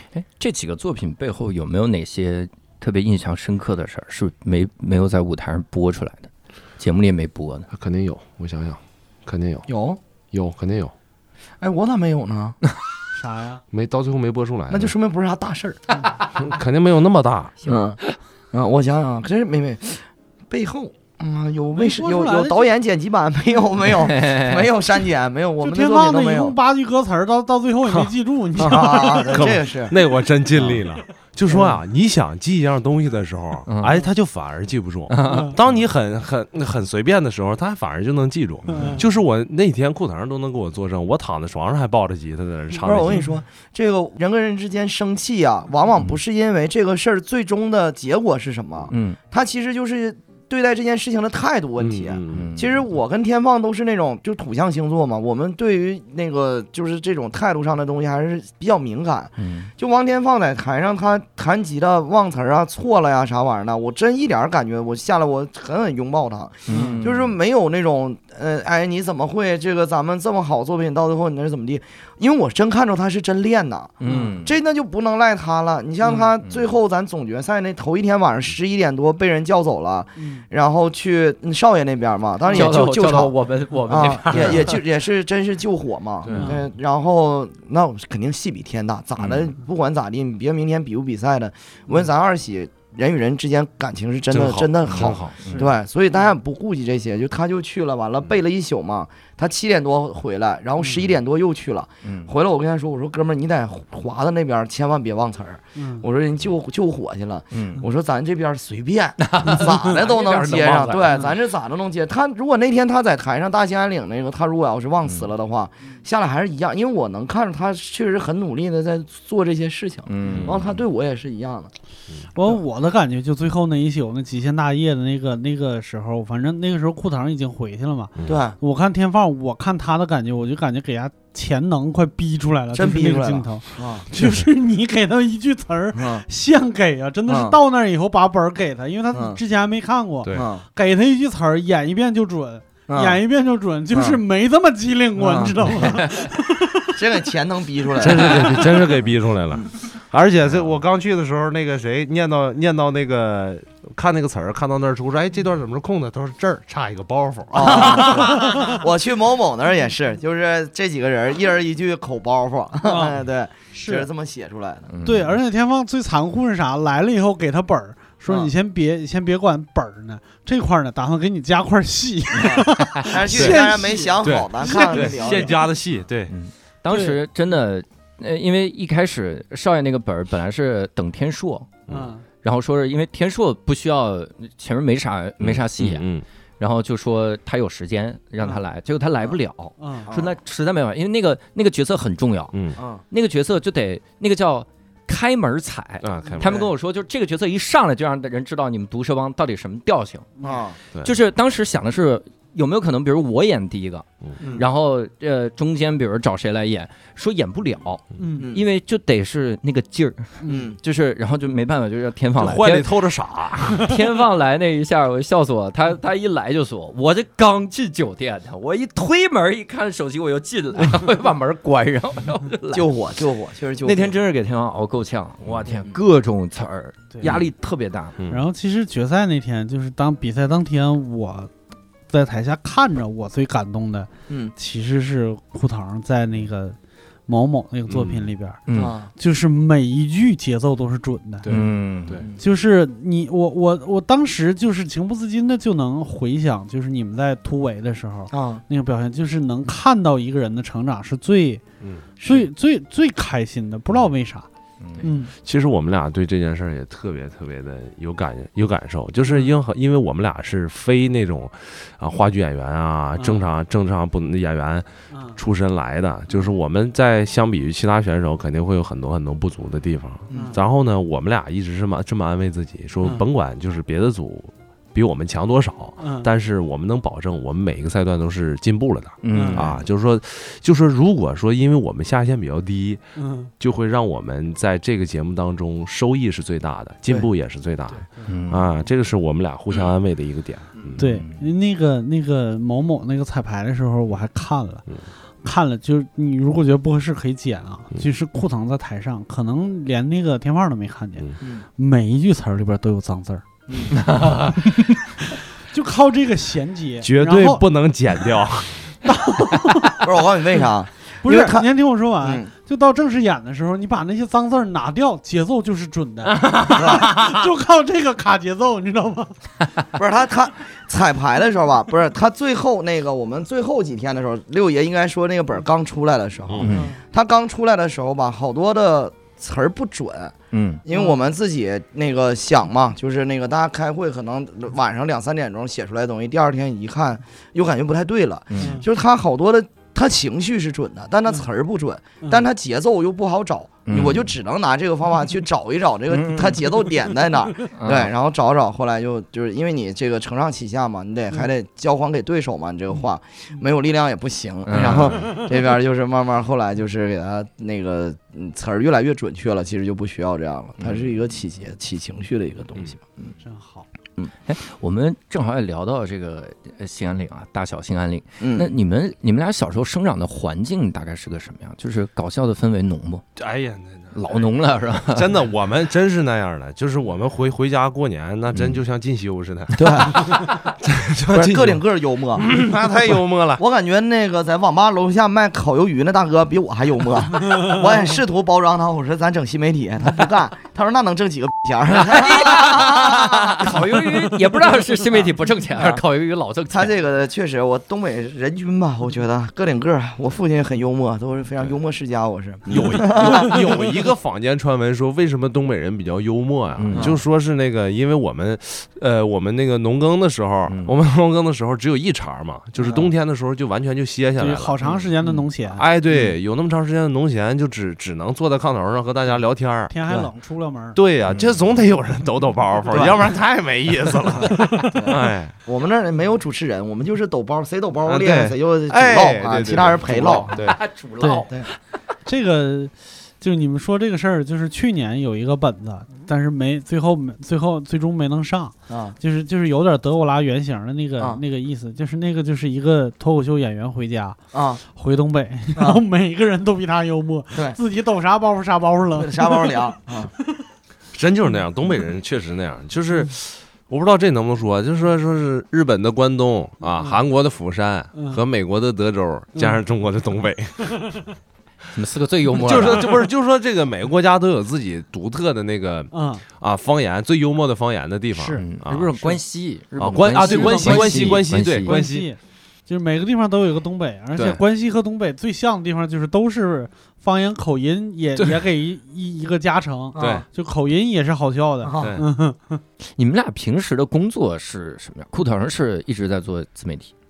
哎，这几个作品背后有没有哪些特别印象深刻的事儿是没没有在舞台上播出来的，节目里也没播的？肯定有，我想想，肯定有，有，有肯定有，哎，我咋没有 呢？啥呀？没到最后没播出来，那就说明不是啥大事儿。肯定没有那么大。嗯，嗯，我想想啊，真是没没背后。嗯，有卫视没播有出来有的导演剪辑版没有？没 有，没有删减，没有，就我们的天作品放都的没一有共。 八句歌词儿，到到最后也没记住，你知啊道啊吗？ 啊，对这 个是 那我真尽力了。就说啊，你想记一样东西的时候嗯，哎，他就反而记不住；当你很很很随便的时候，他反而就能记住。嗯就是我那天裤裆都能给我作证，我躺在床上还抱着吉他在那唱不是，我跟那些。你说，这个人跟人之间生气啊，往往不是因为这个事儿最终的结果是什么，嗯他其实就是对待这件事情的态度问题。嗯嗯，其实我跟天放都是那种就土象星座嘛，我们对于那个就是这种态度上的东西还是比较敏感。嗯就王天放在台上，他弹吉他忘词儿啊、错了呀、啥玩意儿的，我真一点儿感觉，我下来我狠狠拥抱他，嗯，就是没有那种呃，哎你怎么会这个咱们这么好作品到最后你那是怎么地？因为我真看着他是真练呐，嗯，这那就不能赖他了。你像他嗯嗯最后咱总决赛那头一天晚上十一点多被人叫走了，嗯然后去嗯少爷那边嘛，当然也教救导救教导场我们我们这啊，也也救也是真是救火嘛。对啊嗯，然后那我肯定戏比天大，咋的？嗯不管咋地，你别明天比不比赛的，我跟咱二喜人与人之间感情是真的好真的好好。好，是对，所以大家也不顾及这些，就他就去了，完了背了一宿嘛。他七点多回来，然后十一点多又去了。嗯回来我跟他说：“我说哥们儿，你在华的那边千万别忘词儿。嗯，我说人救救火去了。嗯我说咱这边随 便，咋的都能接咱这边能忘上。词对，咱这咋都能接。他如果那天他在台上大兴安岭那个，他如果要是忘词了的话，嗯下来还是一样，因为我能看着他确实很努力的在做这些事情。嗯，然后他对我也是一样的。我我的感觉就最后那一宿那极限大业的那个那个时候，反正那个时候裤裆已经回去了嘛。对，我看天放，我看他的感觉，我就感觉给他潜能快逼出来了，真就是逼那出个来了镜 头，啊，就是你给他一句词儿，嗯现给啊，真的是嗯到那儿以后把本儿给他，因为他嗯之前还没看过，对嗯给他一句词儿，演一遍就准， 嗯演一遍就准，就是没这么机灵过，嗯你知道吗？ 真给钱能逼出来。真是给真是给逼出来了。而且这我刚去的时候，那个谁念到念到那个看那个词儿，看到那儿出说，哎，这段怎么是空的？他说这儿差一个包袱。啊， 我去某某那儿也是，就是这几个人一人一句口包袱，哎， 对， 就是是这么写出 来的。嗯对，而且天放最残酷是啥？来了以后给他本儿。说嗯你先别，你先别管本儿呢，这块儿呢，打算给你加块儿戏。啊但是剧当然没想好，咱看看聊聊。加的戏，对嗯当时真的，呃，因为一开始少爷那个本儿本来是等天硕，嗯嗯，然后说是因为天硕不需要前面没啥没啥戏，嗯，然后就说他有时间让他来，结果他来不了，嗯啊说那实在没办法，因为那个那个角色很重要，嗯嗯，那个角色就得那个叫开门踩。啊，开门他们跟我说，就这个角色一上来就让人知道你们毒蛇帮到底什么调性。啊，对就是当时想的是有没有可能，比如我演第一个，嗯然后呃中间比如找谁来演，说演不了，嗯因为就得是那个劲儿，嗯，就是然后就没办法，就让天放来。坏里 天透着傻，天放来那一下，我笑死我。他他一来就说，我这刚进酒店呢，我一推门一看手机我又进来， 我就把门关上，然后就来。救火救火，确实救火。那天真是给天放熬够呛，嗯我天，各种词儿，对压力特别大。然后其实决赛那天，就是当比赛当天，我在台下看着，我最感动的嗯其实是裤裆在那个某某那个作品里边儿，嗯啊，就是每一句节奏都是准的。对嗯对就是你我我我当时就是情不自禁的就能回想，就是你们在突围的时候啊，那个表现，就是能看到一个人的成长是最嗯，最最最开心的，不知道为啥。嗯嗯其实我们俩对这件事儿也特别特别的有感有感受，就是因和因为我们俩是非那种啊话剧演员啊，嗯正常正常不演员嗯出身来的，就是我们在相比于其他选手肯定会有很多很多不足的地方。嗯然后呢，我们俩一直这么这么安慰自己，说嗯甭管就是别的组比我们强多少，嗯，但是我们能保证我们每一个赛段都是进步了的。嗯啊，就是说，就是说，如果说因为我们下限比较低，嗯就会让我们在这个节目当中收益是最大的，进步也是最大的嗯啊，这个是我们俩互相安慰的一个点。嗯对那个那个某某那个彩排的时候我还看了嗯。看了，就是你如果觉得不合适可以剪啊。嗯就是裤裆在台上，可能连那个天放都没看见嗯，嗯每一句词儿里边都有脏字儿， 就靠这个衔接，绝然对后不能减掉。不是我告诉你为 啊啥？不是因为看，您听我说完，嗯，就到正式演的时候，你把那些脏字儿拿掉，节奏就是准 的， 就靠这个卡节奏，你知道吗？不是他他彩排的时候吧，不是他最后那个我们最后几天的时候，六爷应该说那个本儿刚出来的时候，嗯他刚出来的时候吧，好多的词儿不准，嗯因为我们自己那个想嘛，就是那个大家开会，可能晚上两三点钟写出来的东西，第二天一看又感觉不太对了。嗯就是他好多的，他情绪是准的，但他词儿不准，但他节奏又不好找，嗯我就只能拿这个方法去找一找这嗯个他节奏点在哪儿，嗯对，啊然后找找，后来就就是因为你这个承上启下嘛，你得还得交还给对手嘛，你这个话没有力量也不行，嗯然后这边就是慢慢后来就是给他那个嗯词儿越来越准确了，其实就不需要这样了，嗯它是一个起节起情绪的一个东西嘛，嗯真好，我们正好也聊到这个呃兴安岭啊，大小兴安岭。嗯，那你们你们俩小时候生长的环境大概是个什么样？就是搞笑的氛围浓不？ 哎呀，老浓了是 吧？真的，我们真是那样的，就是我们回回家过年，那真就像进修似的， 对， 不是个顶个儿幽默。那太幽默 了。我感觉那个在网吧楼下卖烤鱿鱼那大哥比我还幽 默，我也试图包装他，我说咱整新媒体，他不 干，他说那能挣几个钱儿？烤鱿鱼也不知道是新媒体不挣钱，还是烤鱿鱼老挣他钱。这个确实，我东北人均吧，我觉得个顶个儿，我父亲也很幽默，都是非常幽默世家，我是。有有有一个坊间传闻说，为什么东北人比较幽默呀、嗯就说是那个，因为我们，呃，我们那个农耕的时候，嗯我们农耕的时候只有一茬嘛，就是嗯冬天的时候就完全就歇下来嗯对，了。好长时间的农闲，哎，对，有那么长时间的农闲，就只只能坐在炕头上和大家聊天儿。天还冷，出不了门儿，对呀、嗯这总得有人抖抖包袱，对要不然太没意 思了。哎，我们那儿没有主持人，我们就是抖包，谁抖包啊厉害对谁就主哎，唠对啊，对其他人对陪唠。对，哎主对唠，这个。就是你们说这个事儿，就是去年有一个本子，但是没最后没最后最终没能上，啊，就是就是有点德古拉原型的那个、啊那个意思，就是那个就是一个脱口秀演员回家啊，回东北，然后每个人都比他幽默，对自己抖啥包袱啥包袱了，啥包聊啊？真就是那样，东北人确实那样，就是。我不知道这能不能说，啊就是说说是日本的关东啊，嗯韩国的釜山嗯和美国的德州，加上中国的 东北，你们四个最幽默的。就是说，就不是，就是说这个每个国家都有自己独特的那个嗯，啊方言，最幽默的方言的地方。是嗯啊日本关西，日啊本关啊西对关西关关西关西对关关西西，就是每个地方都有一个东北，而且对关西和东北最像的地方就是都是方言口音也对也给一一一个加成，对啊就口音也是好笑的。啊对你们俩平时的工作是什么样？库腾是一直在做自媒 体，